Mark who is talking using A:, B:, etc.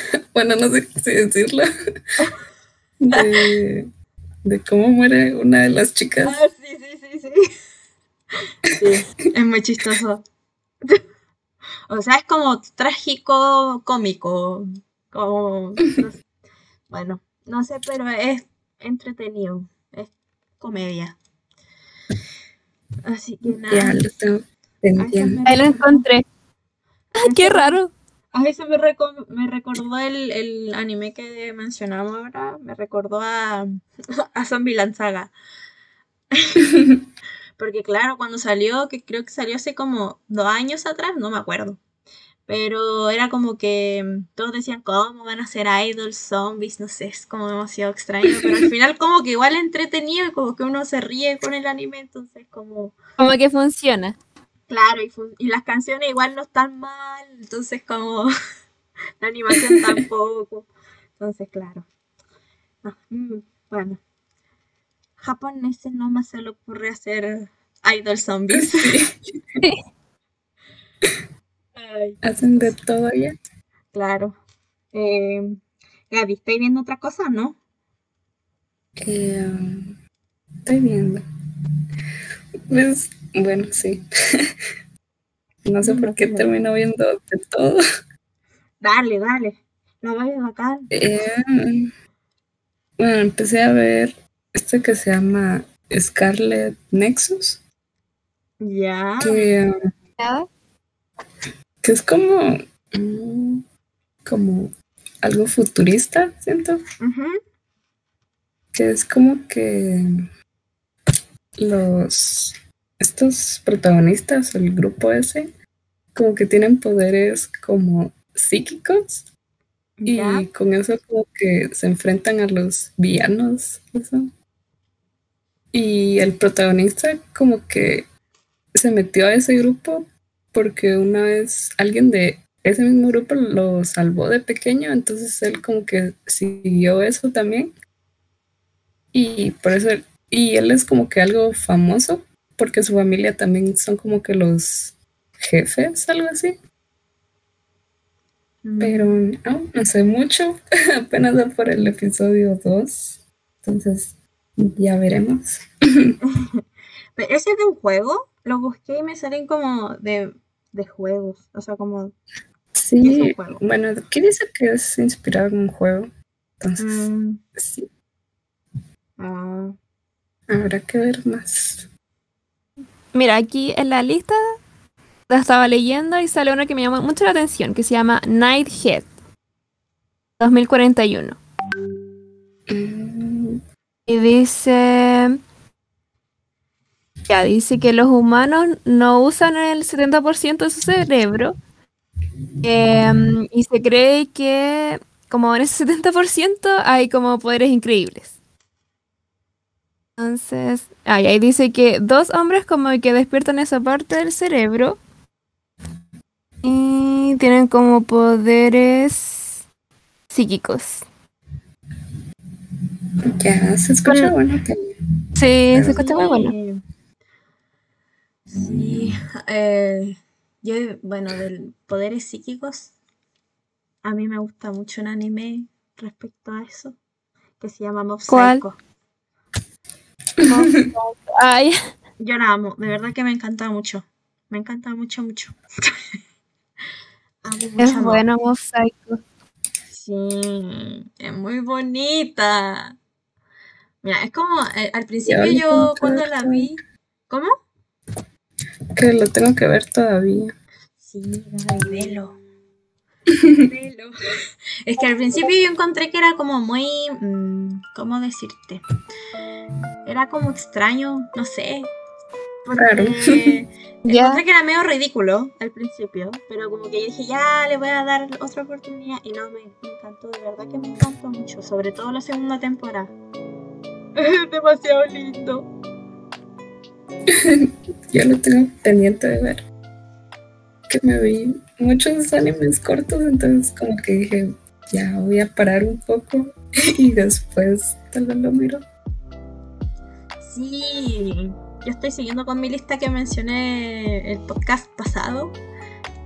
A: bueno, no sé si decirlo, de, de cómo muere una de las chicas.
B: Ah, sí, sí, sí, es muy chistoso. O sea, es como trágico cómico. Como. Bueno, no sé, pero es entretenido. Es comedia. Así que nada.
A: Ya lo tengo.
C: Ahí lo encontré. ¡Ah, qué raro!
B: A eso me, reco- me recordó el, el anime que mencionamos ahora, me recordó a, a Zombieland Saga. Porque claro, cuando salió, que creo que salió hace como dos años atrás, no me acuerdo. Pero era como que mm, todos decían, ¿cómo van a ser idols, zombies? No sé, es como demasiado extraño. Pero al final como que igual entretenido y como que uno se ríe con el anime, entonces como...
C: Como que funciona.
B: Claro, y, fun- y las canciones igual no están mal, entonces como la animación tampoco. Entonces, claro. Ah, mm, bueno. Japoneses no más se le ocurre hacer idol zombies. Ay,
A: Hacen de todo ya.
B: claro. Eh, Gaby, ¿estáis viendo otra cosa, no?
A: Eh, um, estoy viendo. Pues, bueno, sí. No sé por qué termino viendo de todo.
B: Dale, dale. La Gaby bacán.
A: Eh, bueno, empecé a ver este que se llama Scarlet Nexus,
B: Ya.
A: que, um,
C: ¿Ya?
A: Que es como, mm, como algo futurista, siento. Que es como que los estos protagonistas, el grupo ese, como que tienen poderes como psíquicos y con eso como que se enfrentan a los villanos, eso. Y el protagonista como que se metió a ese grupo porque una vez alguien de ese mismo grupo lo salvó de pequeño, entonces él como que siguió eso también. Y por eso, él- y él es como que algo famoso, porque su familia también son como que los jefes, algo así.
B: Mm.
A: Pero no, no sé mucho, apenas va por el episodio 2, entonces ya veremos.
B: Pero ese es de un juego. Lo busqué y me salen como de, de juegos. O sea, como. Es un
A: Sí,
B: juego.
A: bueno, aquí dice que es inspirado en un juego, entonces
B: mm,
A: sí,
B: ah,
A: habrá que ver más.
C: Mira, aquí en la lista la estaba leyendo y sale una que me llama mucho la atención, que se llama Nighthead 2041.
A: Mm,
C: Y dice... Ya, dice que los humanos no usan el 70% de su cerebro Em, y se cree que como en ese 70% hay como poderes increíbles. Entonces, ah, ahí dice que dos hombres como que despiertan esa parte del cerebro y tienen como poderes psíquicos.
A: Ya, se escucha bueno también.
C: Sí, se escucha muy bueno.
B: Sí. Eh, yo, bueno, de poderes psíquicos, a mí me gusta mucho un anime respecto a eso, que se llama Mob
C: ¿Cuál?
B: Psycho.
C: Ay,
B: Yo la amo, de verdad que me encanta mucho. Me encanta mucho, mucho.
C: Es bueno Mob Psycho.
B: Sí, es muy bonita. Mira, es como eh, al principio yo
A: que
B: cuando la vi, ¿cómo?
A: Que lo tengo que ver todavía.
B: Sí, Gaby, velo. Velo. Es que al principio yo encontré que era como muy, mm, ¿cómo decirte? Era como extraño, no sé.
A: Claro.
C: Ya.
B: encontré que era medio ridículo al principio, pero como que yo dije, ya le voy a dar otra oportunidad y no, me, me encantó, de verdad que me encantó mucho, sobre todo la segunda temporada. Es demasiado lindo.
A: Yo lo tengo pendiente de ver. Que me vi muchos animes cortos, entonces como que dije, ya voy a parar un poco y después tal vez lo miro.
B: Sí, yo estoy siguiendo con mi lista que mencioné el podcast pasado.